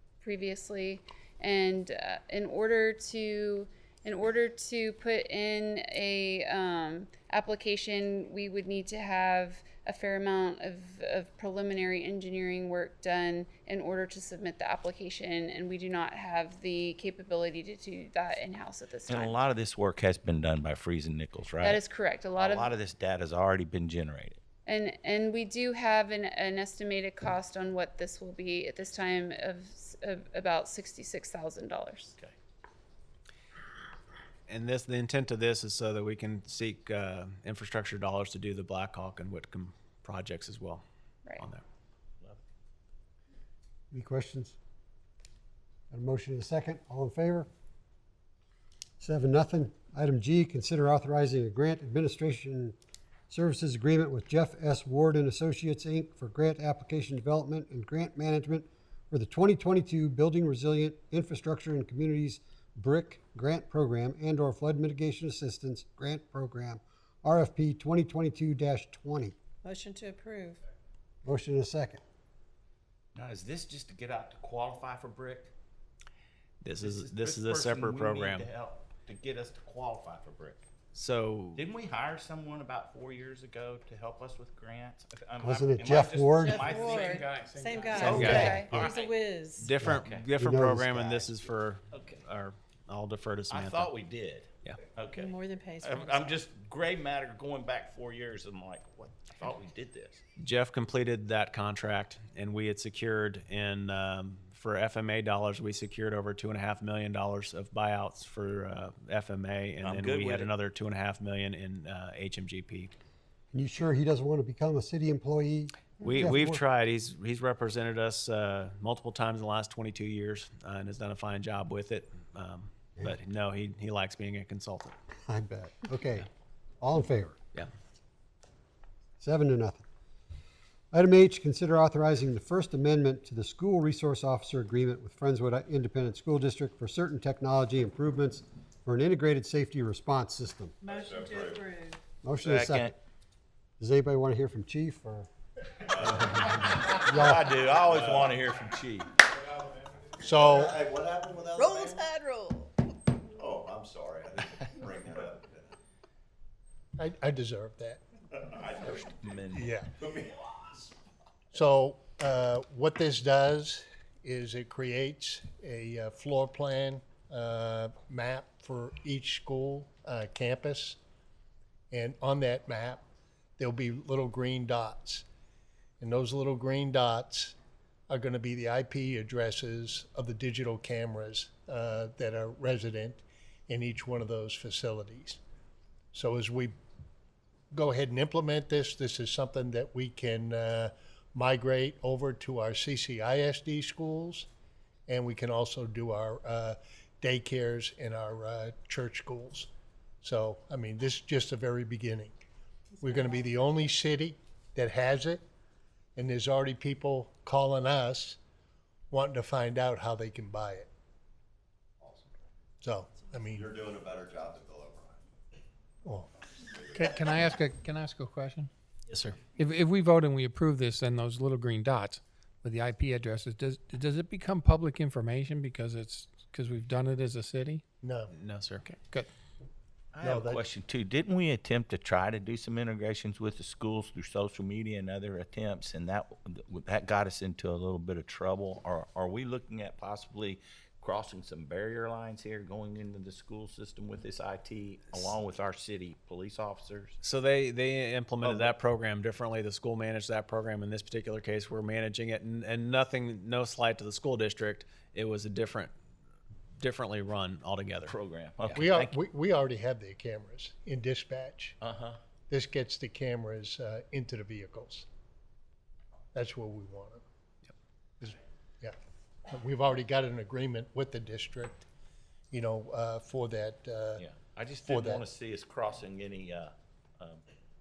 previously. And, uh, in order to, in order to put in a, um, application, we would need to have a fair amount of, of preliminary engineering work done in order to submit the application, and we do not have the capability to do that in-house at this And a time. lot of this work has been done by Freeze and Nichols, right? That is correct. A lot a of lot of this data has already been generated. And, and we do have an, an estimated cost on what this will be at this time of, s- of about sixty-six thousand dollars. And this, the intent of this is so that we can seek uh, infrastructure dollars to do the Blackhawk and Whitcomb projects as well Right. on there. Any questions? Got a motion and a second. All in favor? Seven, nothing. Item G, consider authorizing a grant administration services agreement with Jeff S. Ward and Associates, Inc. for grant application development and grant management for the 2022 Building Resilient Infrastructure and Communities BRIC Grant Program and/or Flood Mitigation Assistance Grant Program, RFP 2022-20. Motion to approve. Motion and a second. Now, is this just to get out to qualify for BRIC? This is, this is a separate program. to help to get us to qualify for BRIC. So, Didn't we hire someone about four years ago to help us with grants? Am I- Wasn't am it I Jeff just- Ward? am Jeff I thinking- Ward. Same guy. Same guy. Okay. He's a whiz. different, different We know this program and guy. this is for, Okay. or I'll defer to I Samantha. thought we did. Yeah. Okay. More than pays for I'm, himself. I'm just gray matter going back four years. I'm like, what? I thought we did this. Jeff completed that contract and we had secured in, um, for FMA dollars, we secured over two and a half million dollars of buyouts for uh, FMA. I'm And good then we with had it. another two and a half million in uh, HMGP. You sure he doesn't want to become a city employee? We, Jeff we've Ward. tried. He's he's represented us uh, multiple times in the last 22 years uh, and has done a fine job with it. Um, But no, he, he likes being a consultant. I bet. Okay. All in favor? Yeah. Seven to nothing. Item H, consider authorizing the First Amendment to the School Resource Officer Agreement with Friendswood Independent School District for certain technology improvements for an integrated safety response system. Motion to approve. Motion is second. Does anybody want to hear from Chief or? I do. I always want to hear from Chief. So, Hey, what happened with Alabama? Roll Tide, roll. Oh, I'm sorry, I didn't bring that up. I, I deserve that. Men. Yeah. So uh, what this does is it creates a uh, floor plan uh, map for each school uh, campus, and on that map there'll be little green dots, and those little green dots are going to be the IP addresses of the digital cameras uh, that are resident in each one of those facilities. So as we go ahead and implement this. This is something that we can uh, migrate over to our CCISD schools, and we can also do our uh, daycares in our uh, church schools. So, I mean, this is just the very beginning. We're going to be the only city that has it, and there's already people calling us wanting to find out how they can buy it. So, I mean, You're doing a better job than Bill O'Brien. oh, Can, can I ask a can I ask a question? Yes, sir. If if we vote and we approve this, then those little green dots with the IP addresses does does it become public information because it's because we've done it as a city? no. No, sir. Okay. Good. I have a that- question too. Didn't we attempt to try to do some integrations with the schools through social media and other attempts, and that that got us into a little bit of trouble? Are are we looking at possibly crossing some barrier lines here, going into the school system with this IT, along with our city police officers? So they they implemented that program differently. The school managed that program. In this particular case, we're managing it, and, and nothing, no slight to the school district. It was a different, differently run altogether. Program. Okay, We are, thank you. we, we already have the cameras in dispatch. Uh-huh. This gets the cameras uh, into the vehicles. That's where we want them. Is- Yeah. But We've already got an agreement with the district, you know, uh, for that. uh, Yeah, I just For didn't want that. to see us crossing any uh, um,